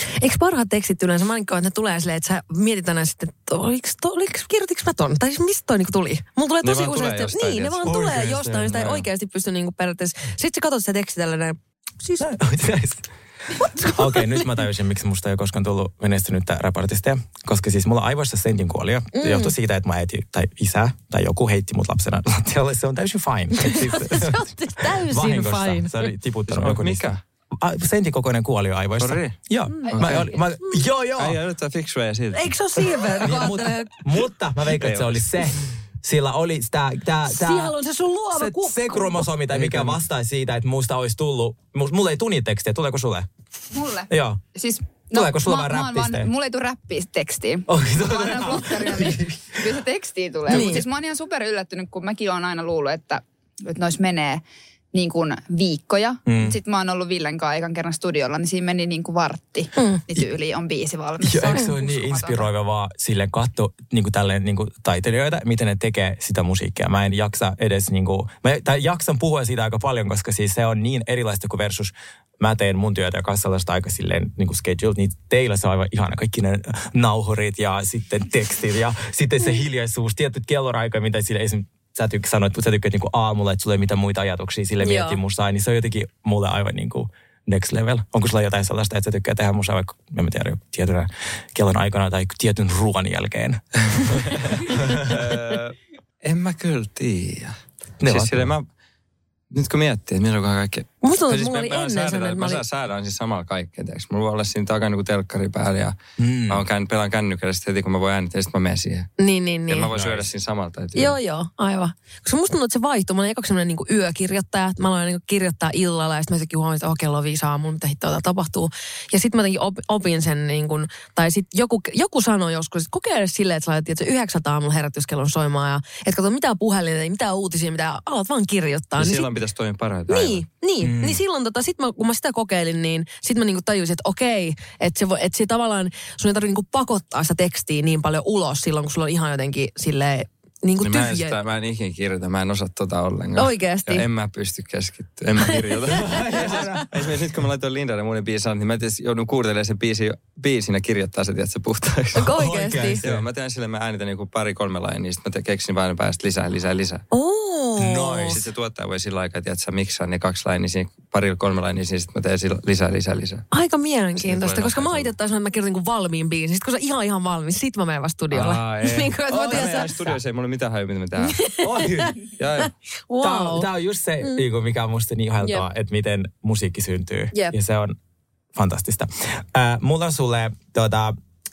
Eikö parhaat tekstit yleensä mainitkaan, että ne tulee silleen, että sä mietit aina sitten, että oliks, to, oliks, kirjoitiks mä ton? Tai siis mistä toi niinku tuli? Mulla tulee Ne tosi vaan tulee useasti, jostain, niin, ne tiedätkö? vaan tulee Oikeesti, jostain, sitä ei joo. oikeasti pysty niinku periaatteessa. Sitten sä katsot sitä tekstiä tälleen, siis Okei, okay, nyt mä tajusin, miksi musta ei ole koskaan tullut menestynyttä raportisteja. Koska siis mulla on aivoissa sentin kuolio. Mm. Johtui siitä, että mä äiti tai isä tai joku heitti mut lapsena lattialle. Se on täysin fine. Et siis, se on täysin vahingossa. fine. Se oli tiputtanut Siis joku mikä? niistä. a- sentin kokoinen kuolio aivoissa. Sori. Joo. Mm. Mä, Okei. olin- mä, joo, joo. No niin. Niin, Ai, nyt tää fiksua ja silti. Eikö se ole siiveä, kun Mut- ajattelee, että mutta mä veikkaan, että se oli se. Sillä oli tää, tää, tää, siellä on se sun luova se, kukku? se kromosomi tai mikä vastaisi siitä, että musta olisi tullut. mu- Mulle ei tunnin tekstiä, tuleeko sulle? Mulle? Joo. Siis, Tuleeko sulla mä- vaan Oh. mä oon räppistä? Mulle ei tule räppiä tekstiä. Okei, tuota- Mä oon aina blokkarina, niin kyllä se tekstiä tulee. Niin. Niin. Mutta siis mä oon ihan super yllättynyt, kun mäkin oon aina luullut, että, että nois menee niin kuin viikkoja. Mm. Sitten mä oon ollut Villen kanssa ekan kerran studiolla, niin siinä meni niin kuin vartti. Mm. Niin tyyli on biisi valmis. Ja on eikö se ole niin uskomaton. inspiroiva vaan sille katso niin kuin tälleen niin kuin taiteilijoita, miten ne tekee sitä musiikkia. Mä en jaksa edes, niin kuin, mä, tai jaksan puhua siitä aika paljon, koska siis se on niin erilaista kuin versus mä teen mun työtä, joka on sellaista aika silleen niin kuin scheduled, niin teillä se on aivan ihana. Kaikki ne nauhorit ja sitten tekstit ja sitten se hiljaisuus, tietyt kelloraika, mitä sille esimerkiksi sä tyk, sanoit, sä tykkäät niin aamulla, että sulla ei ole mitään muita ajatuksia sille Joo. miettiä musaa, niin se on jotenkin mulle aivan niin kuin next level. Onko sulla jotain sellaista, että sä tykkää tehdä musaa vaikka, en mä tiedä, tietynä kellon aikana tai tietyn ruoan jälkeen? Öö, en mä kyllä tiedä. Ne siis ovat- silleen mä, nyt kun miettii, että milloin kaikki... Musta tuntuu, Tai siis että mulla mä- oli mä ennen säädän- sellainen, että Mä mä saan olin- säädän siis samalla kaikkea, tiiäks. Mulla voi olla siinä takana joku telkkari päällä ja Mm. mä oon käyn, pelaan kännykällä sit heti, kun mä voin äänittää, ja sit mä menen siihen. Niin, niin, Niin. niin. Mä voin syödä siinä samalla tai Joo, joo, aivan. Koska musta tuntuu, että se vaihtuu. Mä olin ekaksi sellainen niinku yökirjoittaja, että mä aloin niinku kirjoittaa illalla ja sitten mä jotenkin huomasin, että oh, kello on viisi aamulla, mitä hittoa täällä tapahtuu. Ja sitten mä jotenkin op- opin sen, niinku, tai sitten joku, joku sanoi joskus, että kokeile silleen, että sä laitat että yhdeksältä aamulla herätyskellon soimaan ja et kato mitään puhelinta, ei mitään uutisia, mitä alat vaan kirjoittaa. Ja Niin silloin pitäisi toimia parhaiten. Niin, niin, mm. niin silloin tota, sit mä, kun mä sitä kokeilin, niin sit mä niinku tajusin, että okei, että se, voi- että se tavallaan, sun ei tarvitse niinku pakottaa sitä tekstiä niin paljon ulos silloin, kun sulla on ihan jotenkin silleen niinku Niin tyhjä. mä, en sitä, mä en ikinä kirjoita, mä en osaa tota ollenkaan. Oikeesti? Ja en mä pysty keskittyä, en mä kirjoita. Ja siis, Esimerkiksi nyt kun mä laitoin Lindalle muiden biisin, niin mä tietysti joudun kuuntelemaan sen biisi, biisin ja kirjoittaa se, tiedätkö, puhtaaksi. Onko oikeesti? Oikeesti. Joo, mä teen sille, mä äänitän niinku joku pari-kolme lainia, niin sit mä te- keksin vain päästä lisää, lisää, lisää. Oo. Nois. Sitten se tuottaja voi sillä aikaa, että sä miksaa ne kaksi lainia, siinä, pari kolme lainia, siinä sit mä teen sillä- lisää, lisää, lisää. Aika Sitten mielenkiintoista, Siis voi koska mä lähteä itse taas että mä kirjoitin kuin valmiin biisin. Sitten kun se on ihan ihan valmis, sit mä menen vasta studiolle. Aa, ei. niin kuin, että mä Mä menen tiedän, sä- studioissa, ei mulla ole mitään hajua, mitä me tehdään. Joo, joo. Tämä, on, wow. tämä on just se, mm. mikä on musta niin ihailtavaa, yep. että miten musiikki syntyy. Jep. Ja se on fantastista. Äh, mulla on sulle tota,